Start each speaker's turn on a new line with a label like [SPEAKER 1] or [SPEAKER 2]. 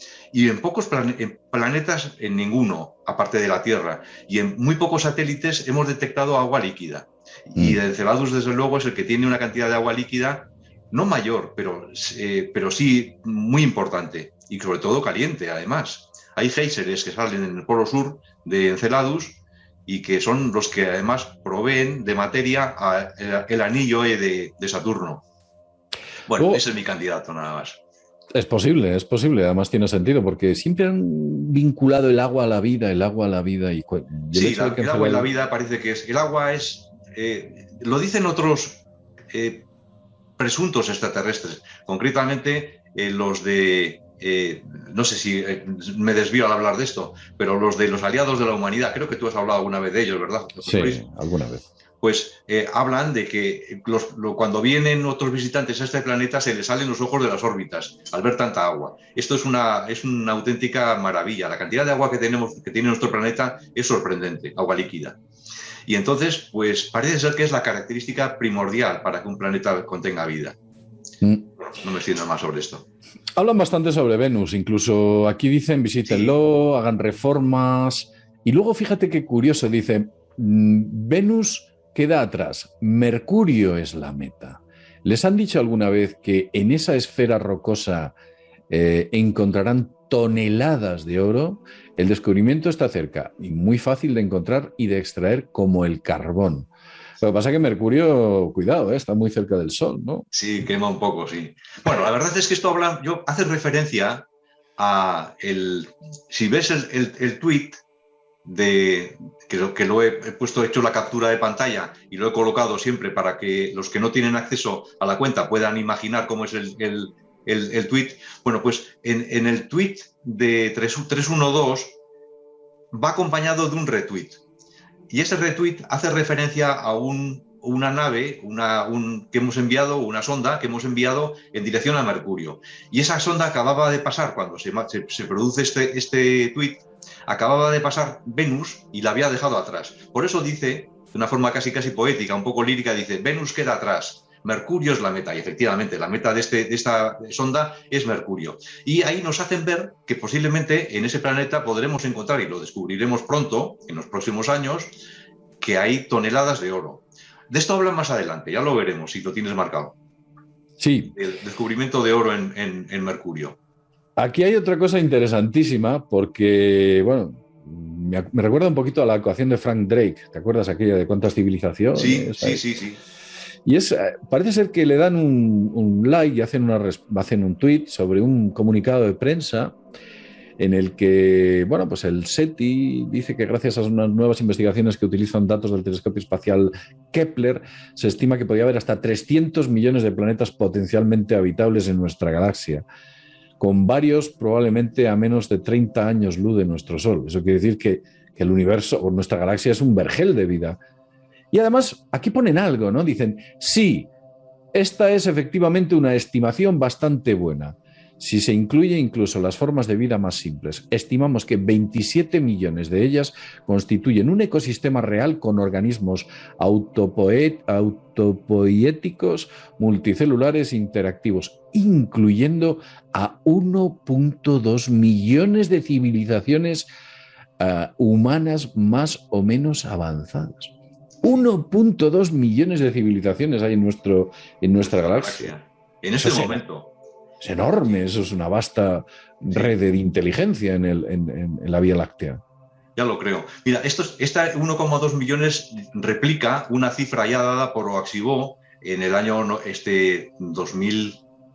[SPEAKER 1] Y en pocos planetas, en ninguno, aparte de la Tierra, y en muy pocos satélites hemos detectado agua líquida. Y mm. Enceladus, desde luego, es el que tiene una cantidad de agua líquida no mayor, pero, eh, pero sí muy importante y sobre todo caliente además. Hay géiseres que salen en el polo sur de Enceladus y que son los que además proveen de materia el, anillo E de, Saturno. Bueno, oh. ese es mi candidato nada más.
[SPEAKER 2] Es posible, es posible, además tiene sentido, porque siempre han vinculado el agua a la vida, el agua a la vida. Y,
[SPEAKER 1] sí, el agua y la vida parece que es. El agua es. Eh, lo dicen otros eh, presuntos extraterrestres, concretamente eh, los de, eh, no sé si eh, me desvío al hablar de esto, pero los de los aliados de la humanidad, creo que tú has hablado alguna vez de ellos, ¿verdad?
[SPEAKER 2] Sí, alguna vez.
[SPEAKER 1] Pues hablan de que cuando vienen otros visitantes a este planeta se les salen los ojos de las órbitas al ver tanta agua. Esto es una, es una auténtica maravilla. La cantidad de agua que tenemos, que tiene nuestro planeta es sorprendente, agua líquida. Y entonces, pues parece ser que es la característica primordial para que un planeta contenga vida. Mm. No me extiendo más sobre esto.
[SPEAKER 2] Hablan bastante sobre Venus, incluso aquí dicen visítenlo, hagan reformas. Y luego fíjate qué curioso, dice, mm, Venus queda atrás, Mercurio es la meta. ¿Les han dicho alguna vez que en esa esfera rocosa eh, encontrarán toneladas de oro? El descubrimiento está cerca y muy fácil de encontrar y de extraer como el carbón. Lo que pasa es que Mercurio, cuidado, ¿eh? está muy cerca del Sol, ¿no?
[SPEAKER 1] Sí, quema un poco, sí. Bueno, la verdad es que esto habla, yo, hace referencia a el, si ves el, el, tweet de que lo, que lo he, puesto, he hecho la captura de pantalla y lo he colocado siempre para que los que no tienen acceso a la cuenta puedan imaginar cómo es el, el, tweet. Bueno, pues en, el tweet de 312 va acompañado de un retweet. Y ese retweet hace referencia a un una nave una, que hemos enviado, una sonda que hemos enviado en dirección a Mercurio. Y esa sonda acababa de pasar, cuando se, se, produce este, este tuit, acababa de pasar Venus y la había dejado atrás. Por eso dice, de una forma casi casi poética, un poco lírica, dice, Venus queda atrás. Mercurio es la meta, y efectivamente la meta de, este, de esta sonda es Mercurio. Y ahí nos hacen ver que posiblemente en ese planeta podremos encontrar, y lo descubriremos pronto, en los próximos años, que hay toneladas de oro. De esto hablan más adelante, ya lo veremos si lo tienes marcado.
[SPEAKER 2] Sí.
[SPEAKER 1] El descubrimiento de oro en, Mercurio.
[SPEAKER 2] Aquí hay otra cosa interesantísima porque, bueno, me, recuerda un poquito a la ecuación de Frank Drake. ¿Te acuerdas aquella de cuántas civilizaciones?
[SPEAKER 1] Sí, sí, sí, sí.
[SPEAKER 2] Y es, eh, parece ser que le dan un, like y hacen, una, hacen un tweet sobre un comunicado de prensa en el que, bueno, pues el SETI dice que gracias a unas nuevas investigaciones que utilizan datos del telescopio espacial Kepler, se estima que podría haber hasta 300 millones de planetas potencialmente habitables en nuestra galaxia, con varios probablemente a menos de 30 años luz de nuestro Sol. Eso quiere decir que, que el universo o nuestra galaxia es un vergel de vida. Y además, aquí ponen algo, ¿no? Dicen, sí, esta es efectivamente una estimación bastante buena si se incluye incluso las formas de vida más simples, estimamos que 27 millones de ellas constituyen un ecosistema real con organismos autopoéticos, multicelulares interactivos, incluyendo a 1.2 millones de civilizaciones eh, humanas más o menos avanzadas. 1.2 millones de civilizaciones hay en, nuestro, en nuestra galaxia.
[SPEAKER 1] En ese momento.
[SPEAKER 2] Es enorme, eso es una vasta red de inteligencia en, la Vía Láctea.
[SPEAKER 1] Ya lo creo. Mira, esto, esta 1,2 millones replica una cifra ya dada por Oaxibó en el año este